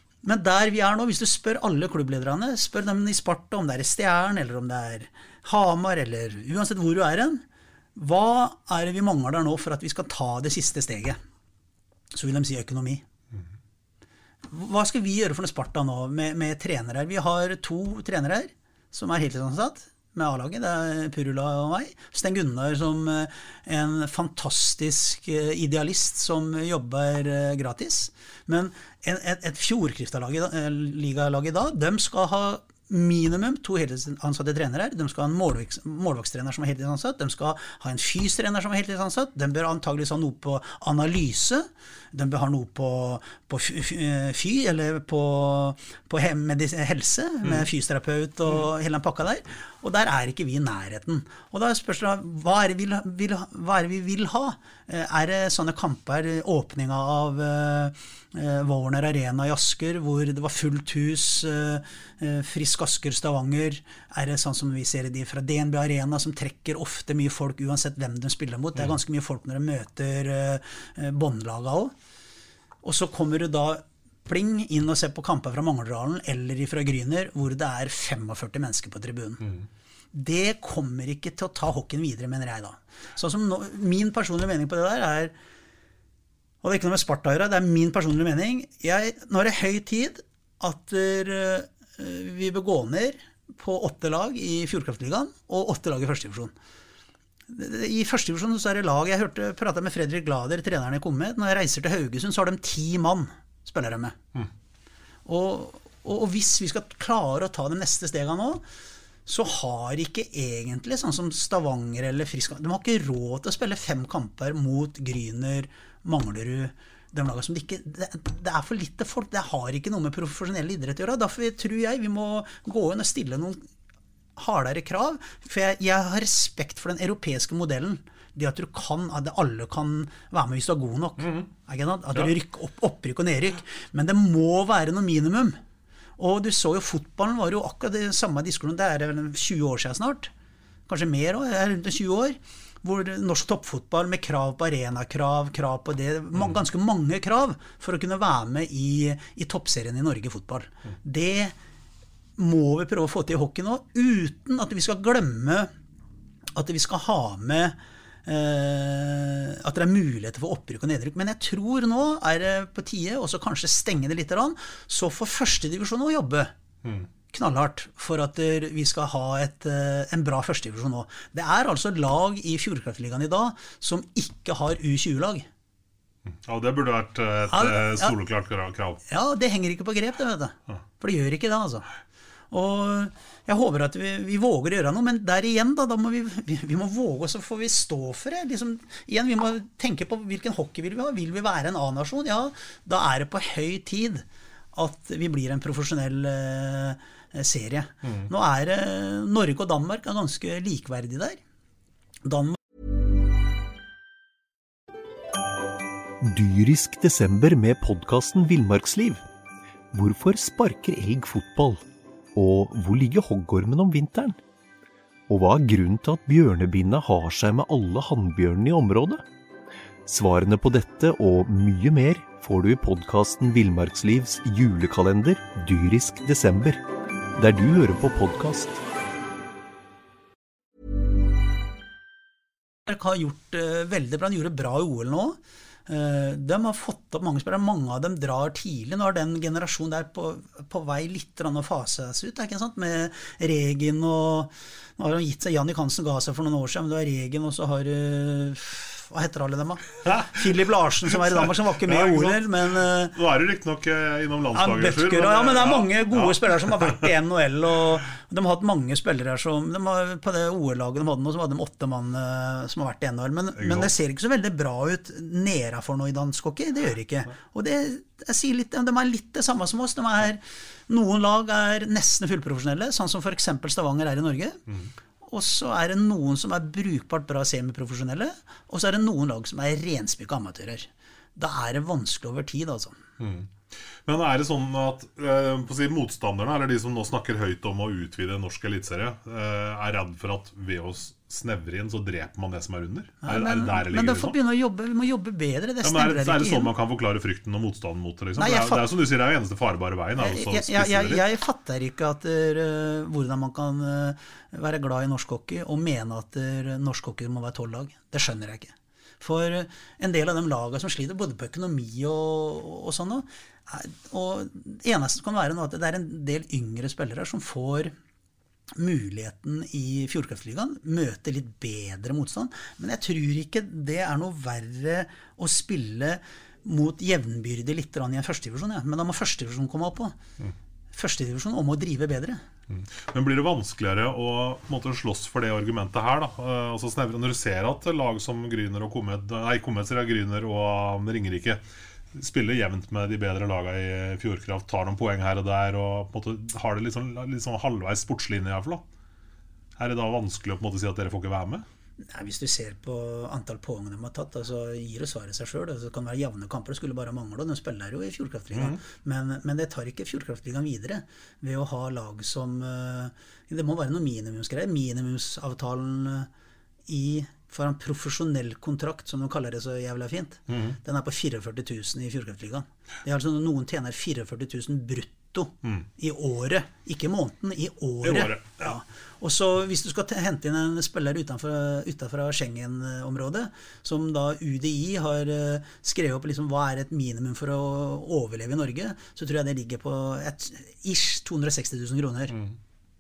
Men der vi er nå, hvis du spør alle klubblederne, spør dem i Sparta om det er Stjern, eller om det er Hamar, eller uansett hvor du er hen, hva er det vi mangler der nå for at vi skal ta det siste steget? Så vil de si økonomi. Hva skal vi gjøre for noe Sparta nå med, med trenere? Vi har to trenere her som er heltidsansatt med A-laget. Det er Purula og meg. Sten Gunnar som eh, en fantastisk eh, idealist som jobber eh, gratis. Men et, et Fjordkrifta-ligalag i dag, de skal ha minimum to heltidsansatte trenere. De skal ha en målvaktstrener som er heltidsansatt. De skal ha en fystrener som er heltidsansatt. De bør antakeligvis ha noe på analyse. De bør ha noe på, på fy, eller på, på helse, med mm. fysioterapeut og mm. hele den pakka der. Og der er ikke vi i nærheten. Og da spørs det hva er det vi vil, er det vi vil ha? Eh, er det sånne kamper, åpninga av uh, Warner Arena i Asker, hvor det var fullt hus, Frisk Asker Stavanger? Er det sånn som vi ser de fra DNB Arena, som trekker ofte mye folk uansett hvem de spiller mot? Det er mm. ganske mye folk når de møter båndlaga òg. Og så kommer du da pling inn og ser på kamper fra Mangledalen eller fra Gryner hvor det er 45 mennesker på tribunen. Det kommer ikke til å ta hockeyen videre, mener jeg da. Sånn som nå, Min personlige mening på det der er Og det er ikke noe med Sparta å gjøre, det er min personlige mening. Jeg, nå er det høy tid at uh, vi bør gå ned på åtte lag i Fjordkraftligaen og åtte lag i førstedivisjon. I førstedivisjon er det lag Jeg hørte prata med Fredrik Glader, treneren i Kommet. Når jeg reiser til Haugesund, så har de ti mann spiller de med. Og, og, og hvis vi skal klare å ta de neste stegene nå, så har ikke egentlig sånn som Stavanger eller Frisk De har ikke råd til å spille fem kamper mot Gryner, Manglerud de lagene som det, ikke, det, det er for lite folk. Det har ikke noe med profesjonell idrett å gjøre. Derfor tror jeg vi må gå inn og stille noen hardere krav. For jeg, jeg har respekt for den europeiske modellen. Det at du kan, at alle kan være med hvis du er god nok. Mm -hmm. At du rykker opp, opprykk og nedrykk. Men det må være noe minimum. Og du så jo fotballen var jo akkurat det samme diskusjonen. Det er vel 20 år siden snart. Kanskje mer òg. Rundt 20 år. Hvor norsk toppfotball med krav på arenakrav, krav på det ma- Ganske mange krav for å kunne være med i, i toppserien i Norge fotball. Det må vi prøve å få til i hockey nå, uten at vi skal glemme at vi skal ha med Uh, at det er muligheter for opprykk og nedrykk. Men jeg tror nå er det på tide å kanskje stenge det litt. Så får førstedivisjon å jobbe knallhardt for at vi skal ha et, eh, en bra førstedivisjon nå. Det er altså lag i Fjordkraftligaen i dag som ikke har U20-lag. Ja, det burde vært et Ja, eh, soleklart krav. Ja, det henger ikke på grep, det, vet du. For det gjør ikke det, altså. Og jeg håper at vi, vi våger å gjøre noe, men der igjen, da, da må vi, vi, vi må våge, og så får vi stå for det. Liksom, igjen, Vi må tenke på hvilken hockey vil vi ha. Vil vi være en A-nasjon? Ja, da er det på høy tid at vi blir en profesjonell eh, serie. Nå er eh, Norge og Danmark er ganske likeverdige der. Danmark Dyrisk desember med podkasten Villmarksliv. Hvorfor sparker elg fotball? Og hvor ligger hoggormen om vinteren? Og hva er grunnen til at bjørnebinna har seg med alle hannbjørnene i området? Svarene på dette og mye mer får du i podkasten Villmarkslivs julekalender Dyrisk desember, der du hører på podkast. har gjort det veldig bra. Dere gjorde bra i OL nå. Eh, De har fått opp mange spillere. Mange av dem drar tidlig. Nå er den generasjonen der på, på vei litt å fase fases ut. Ikke sant? Med Regen og Nå har han gitt seg Jannik Hansen ga seg for noen år siden, men du har Regen, og så har du Hva heter alle dem, da? Philip Larsen, som er i Danmark, som var ikke med i OL, men eh, Nå er du riktignok eh, innom landslaget. Ja, men det er eh, mange gode spillere som har vært i NHL. Og de har hatt mange spillere som de har, På det OL-laget de hadde nå, så hadde de åtte mann som har vært i NHL. Men, men det ser ikke så veldig bra ut nedafor nå i dansk hockey. Det gjør det ikke. Og det, jeg sier litt, de er litt det samme som oss. De er, noen lag er nesten fullprofesjonelle, sånn som f.eks. Stavanger er i Norge. Og så er det noen som er brukbart bra semiprofesjonelle, og så er det noen lag som er renspikka amatører. Da er det vanskelig over tid, altså. Men er det sånn at eh, si, motstanderne, eller de som nå snakker høyt om å utvide norsk eliteserie, eh, er redd for at ved å s- snevre inn, så dreper man det som er under? Er, er det der det men ligger får under? begynne å jobbe, vi må jobbe bedre. Det Ja, men er, det- er det sånn man kan forklare frykten og motstanden mot det? Liksom? Nei, det, er, det er som du sier, det er jo eneste farbare veien. Er jeg, jeg, jeg, jeg fatter ikke at eh, hvordan man kan eh, være glad i norsk hockey og mene at der, norsk hockey må være tolv lag. Det skjønner jeg ikke. For en del av de lagene som sliter både på økonomi og, og sånn og det eneste kan være nå at det er en del yngre spillere som får muligheten i Fjordkraftligaen, møte litt bedre motstand. Men jeg tror ikke det er noe verre å spille mot jevnbyrdig litt i en førstedivisjon. Ja. Men da må førstedivisjon komme opp òg. Førstedivisjon om å drive bedre. Men blir det vanskeligere å måte, slåss for det argumentet her? da? Eh, altså Når du ser at lag som Gryner og Komet, nei, Komet sier Gryner og Ringerike spiller jevnt med de bedre lagene i Fjordkraft, tar noen poeng her og der og på en måte har det litt sånn, litt sånn halvveis sportslinje. i hvert fall. Er det da vanskelig å på en måte si at dere får ikke være med? Nei, hvis du ser på antall poeng de har tatt, altså gir det svaret seg sjøl. Det kan være jevne kamper, det skulle bare mangle. De spiller jo i Fjordkraftligaen. Men, men det tar ikke Fjordkraftligaen videre ved å ha lag som eh, Det må være noe minimumsgreier. Minimumsavtalen eh, i får han profesjonell kontrakt, som de kaller det så jævla fint. Mm. Den er på 44 000 i Fjordkraftligaen. Det er altså Noen tjener 44 000 brutto i året, ikke måneden, i året. I året, ja. Og så Hvis du skal te- hente inn en spiller utenfor Schengen-området, som da UDI har eh, skrevet opp liksom, hva er et minimum for å overleve i Norge, så tror jeg det ligger på et, ish 260 000 kroner